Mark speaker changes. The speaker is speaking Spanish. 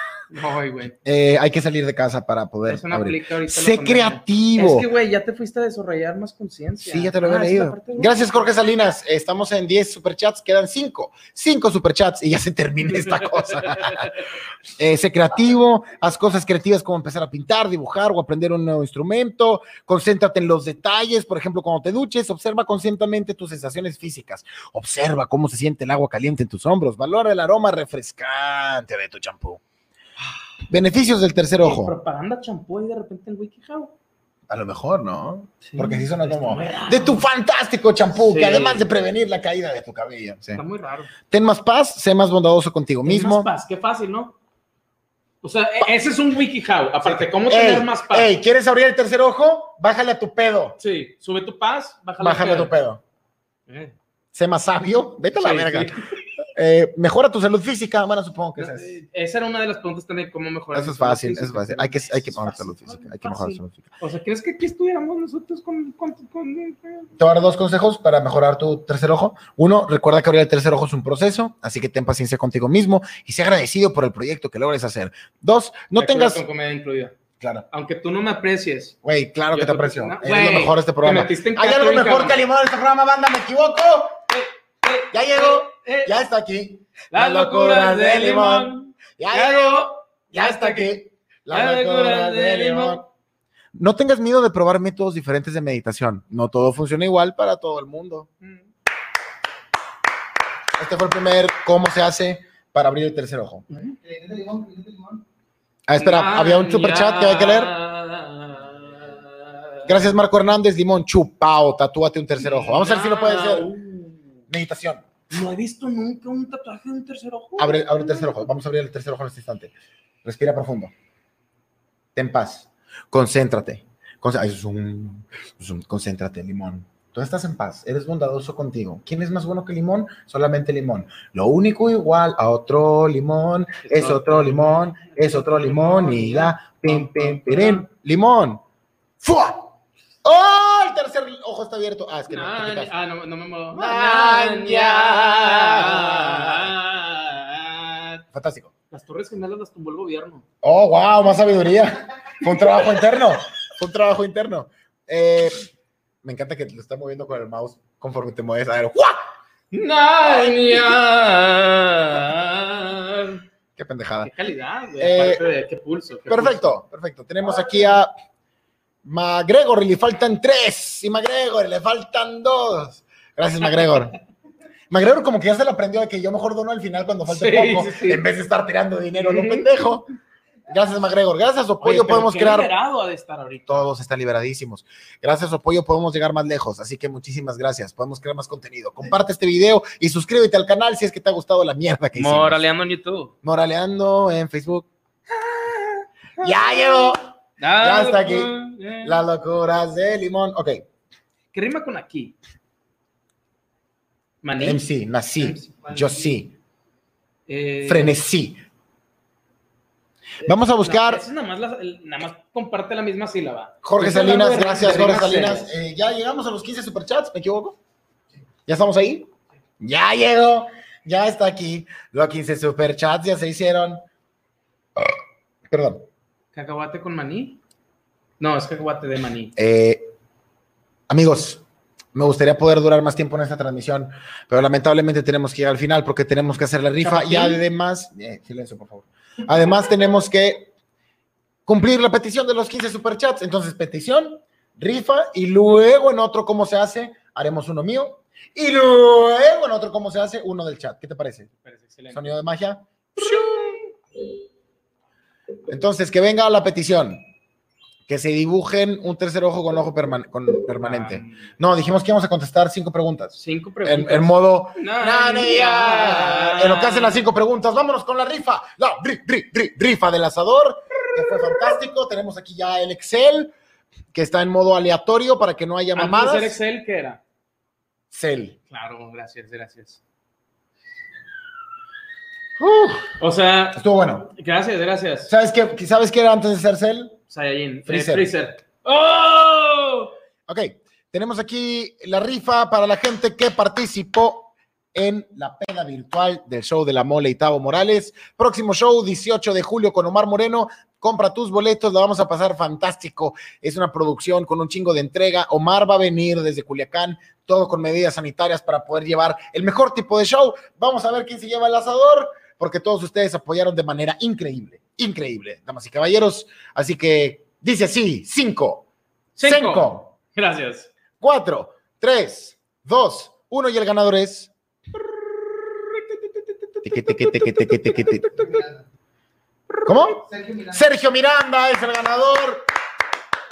Speaker 1: No, ay, güey.
Speaker 2: Eh, hay que salir de casa para poder
Speaker 1: Eso no
Speaker 2: abrir.
Speaker 1: aplica ahorita. la
Speaker 2: Sé
Speaker 1: pandemia.
Speaker 2: creativo.
Speaker 1: Es que, güey, ya te fuiste a desarrollar más conciencia.
Speaker 2: Sí, ya te lo había
Speaker 1: Ah, es la
Speaker 2: leído.
Speaker 1: parte de-
Speaker 2: Gracias, Jorge Salinas. Estamos en 10 superchats, quedan 5. 5 superchats y ya se termina esta cosa. Eh, sé creativo, haz cosas creativas como empezar a pintar, dibujar o aprender un nuevo instrumento. Concéntrate en los detalles, por ejemplo, cuando te duches, observa conscientemente tus sensaciones físicas. Observa cómo se siente el agua caliente en tus hombros. Valora el aroma refrescante de tu champú. Beneficios del tercer
Speaker 1: Eh,
Speaker 2: ojo.
Speaker 1: Propaganda champú y de repente en WikiHow.
Speaker 2: A lo mejor, ¿no?
Speaker 1: Sí.
Speaker 2: Porque sí suena como
Speaker 1: Está muy
Speaker 2: de tu fantástico champú,
Speaker 1: Sí.
Speaker 2: que además de prevenir la caída de tu cabello. sí.
Speaker 1: Está muy raro.
Speaker 2: Ten más paz, sé más bondadoso contigo
Speaker 1: Más
Speaker 2: mismo.
Speaker 1: paz, qué fácil, ¿no? O sea, e- ese es un WikiHow. Aparte, ¿cómo
Speaker 2: Ey,
Speaker 1: tener más paz?
Speaker 2: ey, ¿quieres abrir el tercer ojo? Bájale a tu pedo.
Speaker 1: Sí, sube tu paz, bájale,
Speaker 2: Bájale a tu pedo.
Speaker 1: Eh,
Speaker 2: Sé más sabio. Vete a la verga. Eh, mejora tu salud física. Bueno, supongo que es eso.
Speaker 1: Esa era una de las preguntas también, cómo mejorar.
Speaker 2: Eso
Speaker 1: la
Speaker 2: es fácil,
Speaker 1: salud
Speaker 2: eso es
Speaker 1: física.
Speaker 2: fácil. Hay que, hay que
Speaker 1: Eso es
Speaker 2: mejorar salud
Speaker 1: fácil,
Speaker 2: física.
Speaker 1: muy
Speaker 2: Hay que mejorar
Speaker 1: fácil.
Speaker 2: salud física.
Speaker 1: O sea, ¿crees que aquí estuviéramos nosotros con... con, con- con-
Speaker 2: Te voy a dar dos consejos para mejorar tu tercer ojo. Uno, recuerda que abrir el tercer ojo es un proceso, así que ten paciencia contigo mismo y sé agradecido por el proyecto que logres hacer. Dos, no
Speaker 1: Recuerda
Speaker 2: tengas.
Speaker 1: Con comedia incluida.
Speaker 2: Claro.
Speaker 1: Aunque tú no me aprecies.
Speaker 2: Güey, claro
Speaker 1: Yo
Speaker 2: que te
Speaker 1: creo que
Speaker 2: aprecio.
Speaker 1: no.
Speaker 2: Es
Speaker 1: Güey,
Speaker 2: lo mejor de este
Speaker 1: te
Speaker 2: programa.
Speaker 1: metiste en
Speaker 2: Hay algo
Speaker 1: catering,
Speaker 2: mejor
Speaker 1: cabrón.
Speaker 2: que animar este programa, banda. ¿Me equivoco? Ya llegó. Ya está aquí.
Speaker 1: eh, las locuras de limón.
Speaker 2: Ya
Speaker 1: Ya
Speaker 2: llegó.
Speaker 1: llegó.
Speaker 2: Ya está aquí.
Speaker 1: La locura de limón.
Speaker 2: No tengas miedo de probar métodos diferentes de meditación. No todo funciona igual para todo el mundo.
Speaker 1: Mm.
Speaker 2: Este fue el primer cómo se hace para abrir el tercer ojo.
Speaker 3: Creyente de limón, creyente de limón.
Speaker 2: Ah, espera, había un superchat que había que leer. Gracias, Marco Hernández. Limón, chupao, tatúate un tercer ojo. Vamos a ver si lo puede hacer. Meditación.
Speaker 1: No he visto nunca un tatuaje de un tercer ojo.
Speaker 2: Abre, abre el tercer ojo. Vamos a abrir el tercer ojo en este instante. Respira profundo. Ten paz. Concéntrate. Conce- ay, zoom, zoom. Concéntrate, limón. Tú estás en paz. Eres bondadoso contigo. ¿Quién es más bueno que limón? Solamente limón. Lo único igual a otro limón es otro limón, es otro limón y ya. Pim, pim, pirim. Limón. ¡Fua! ¡Oh! El tercer ojo está abierto. Ah, es que no. te
Speaker 1: Nan-
Speaker 2: picas.
Speaker 1: Ah, no, no me muevo.
Speaker 2: Nanya. Fantástico.
Speaker 1: Las Torres Gemelas las tumbó el gobierno.
Speaker 2: Oh, wow, más sabiduría. Fue un trabajo interno. Fue un trabajo interno. Eh, me encanta que lo está moviendo con el mouse conforme te mueves. A ver, ¡guau!
Speaker 1: Nanya.
Speaker 2: ¡Qué pendejada!
Speaker 1: Qué calidad, güey.
Speaker 2: Ah. Eh,
Speaker 1: Aparte de- qué pulso. qué
Speaker 2: Perfecto, perfecto. Tenemos aquí a McGregor y le faltan tres. Y McGregor le faltan dos. Gracias, McGregor. McGregor como que ya se le aprendió de que yo mejor dono al final cuando falte
Speaker 1: Sí,
Speaker 2: poco,
Speaker 1: sí, sí.
Speaker 2: en vez de estar tirando dinero a lo pendejo. Gracias, McGregor. Gracias a su
Speaker 1: Oye,
Speaker 2: apoyo
Speaker 1: pero
Speaker 2: podemos
Speaker 1: qué
Speaker 2: crear
Speaker 1: liberado ha de estar ahorita.
Speaker 2: todos están liberadísimos. Gracias a su apoyo podemos llegar más lejos, así que muchísimas gracias. Podemos crear más contenido. Comparte este video y suscríbete al canal si es que te ha gustado la mierda que hicimos.
Speaker 1: Moraleando en YouTube.
Speaker 2: Moraleando en Facebook. Ya llegó
Speaker 1: Ah,
Speaker 2: está aquí.
Speaker 1: eh.
Speaker 2: las locuras de limón. Ok,
Speaker 1: ¿Qué rima con aquí? Maní.
Speaker 2: MC, nací, yo sí,
Speaker 1: Eh,
Speaker 2: frenesí. Vamos a buscar
Speaker 1: No, eso es nada, más las- el- nada más comparte la misma sílaba.
Speaker 2: Jorge
Speaker 1: Estoy hablando
Speaker 2: Salinas.
Speaker 1: de-
Speaker 2: Gracias,
Speaker 1: de
Speaker 2: Jorge
Speaker 1: rimas
Speaker 2: Salinas.
Speaker 1: serias.
Speaker 2: Eh, ya llegamos a los 15 superchats, ¿me equivoco? ¿Ya estamos ahí? Ya llegó, ya está aquí. Los 15 superchats ya se hicieron. Perdón.
Speaker 1: ¿Cacahuate con maní? No, es cacahuate de maní.
Speaker 2: Eh, amigos, me gustaría poder durar más tiempo en esta transmisión, pero lamentablemente tenemos que llegar al final porque tenemos que hacer la rifa y
Speaker 1: Chapatín.
Speaker 2: además, eh, silencio por favor, además tenemos que cumplir la petición de los 15 superchats, entonces petición, rifa y luego en otro cómo se hace, haremos uno mío y luego en otro cómo se hace, uno del chat, ¿qué te parece?
Speaker 1: Parece excelente.
Speaker 2: Sonido de magia. Entonces, que venga la petición. Que se dibujen un tercer ojo con ojo perman- con permanente.
Speaker 1: Ah,
Speaker 2: No, dijimos que íbamos a contestar cinco preguntas.
Speaker 1: cinco
Speaker 2: En,
Speaker 1: preguntas.
Speaker 2: en modo.
Speaker 1: Nah,
Speaker 2: "Nania". En lo que hacen las cinco preguntas, vámonos con la rifa. La ri- ri- ri- rifa del asador, que fue fantástico. Tenemos aquí ya el Excel, que está en modo aleatorio para que no haya
Speaker 1: Antes de ser
Speaker 2: mamadas.
Speaker 1: Excel, ¿qué era?
Speaker 2: Excel.
Speaker 1: Claro, gracias, gracias.
Speaker 2: Uh,
Speaker 1: O sea,
Speaker 2: estuvo bueno.
Speaker 1: gracias, gracias.
Speaker 2: ¿Sabes qué, ¿Sabes qué era antes de ser Cell?
Speaker 1: Saiyajin. eh,
Speaker 2: Freezer.
Speaker 1: Freezer. ¡Oh!
Speaker 2: Ok, tenemos aquí la rifa para la gente que participó en la peda virtual del show de la mole y Tavo Morales. Próximo show, 18 de julio con Omar Moreno. Compra tus boletos, la vamos a pasar fantástico. Es una producción con un chingo de entrega. Omar va a venir desde Culiacán, todo con medidas sanitarias para poder llevar el mejor tipo de show. Vamos a ver quién se lleva el asador, porque todos ustedes apoyaron de manera increíble, increíble, damas y caballeros. Así que dice así, cinco,
Speaker 1: Cinco.
Speaker 2: cinco
Speaker 1: Gracias.
Speaker 2: 4, 3, 2, 1 y el ganador es. Tiqui, tiqui, tiqui, tiqui, tiqui, tiqui. ¿Cómo?
Speaker 3: Sergio Miranda.
Speaker 2: Sergio Miranda es el ganador.